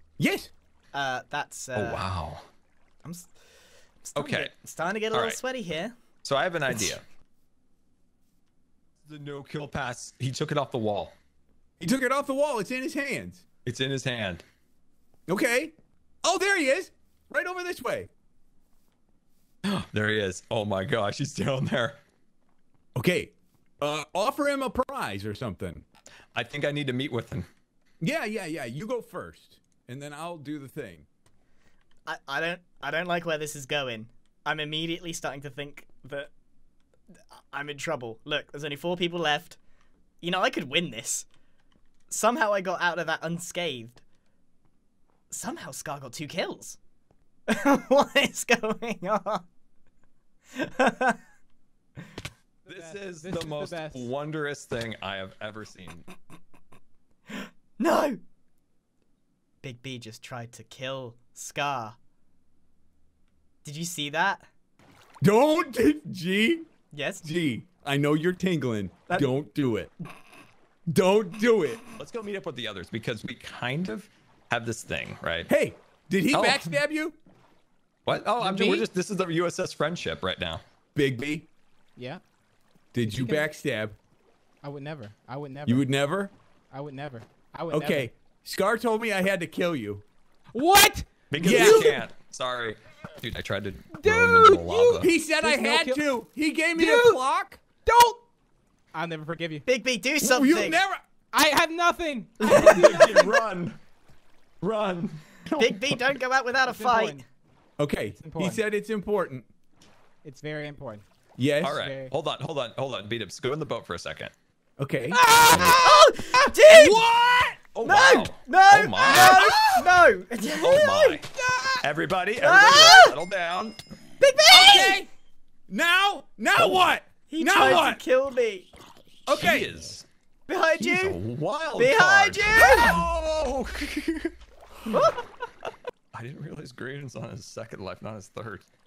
Yes. Uh, that's. Uh, Oh wow. I'm, s- I'm starting to Okay. get- starting to get a All little right. sweaty here. So I have an idea. The no kill pass. He took it off the wall. He took it off the wall. It's in his hands. It's in his hand. Okay. Oh, there he is. Right over this way. There he is. Oh my gosh, he's down there. Okay. Uh, offer him a prize or something. I think I need to meet with him. Yeah, yeah, yeah. You go first, and then I'll do the thing. I, I don't I don't like where this is going. I'm immediately starting to think that I'm in trouble. Look, there's only four people left. You know, I could win this. Somehow I got out of that unscathed. Somehow Scar got two kills. what is going on? This is This the is most best. wondrous thing I have ever seen. no! Big B just tried to kill Scar. Did you see that? Don't, G, Yes? G. I know you're tingling. That- Don't do it. Don't do it. Let's go meet up with the others because we kind of have this thing, right? Hey, did he Oh. backstab you? What? Oh, I'm just, we're just this is the USS friendship right now. Big B, Yeah. Did you backstab? I would never. I would never. You would never? I would never. I would never Okay. Scar told me I had to kill you. What? Because Yeah. you can't. Sorry. Dude, I tried to throw him into the lava. He said I There's no had kill- to. He gave me a Dude! clock. Don't. I'll never forgive you. Big B, do something! You never. I have nothing. run. Run. Big B, don't go out without a fight! important. Okay. He important. said it's important. It's very important. Yes. All right. Okay. Hold on. Hold on. Hold on. Beat him. Go in the boat for a second. Okay. Oh! Dude! What? Oh, No! wow. No! Oh, my. No! No! Oh, my. Everybody, everybody, Ah! settle down. Big B! Okay. Now, now what? He now tried what? to kill me. okay. He is. Behind He's a you! wild Behind card. you! Oh. I didn't realize Grian's on his second life, not his third.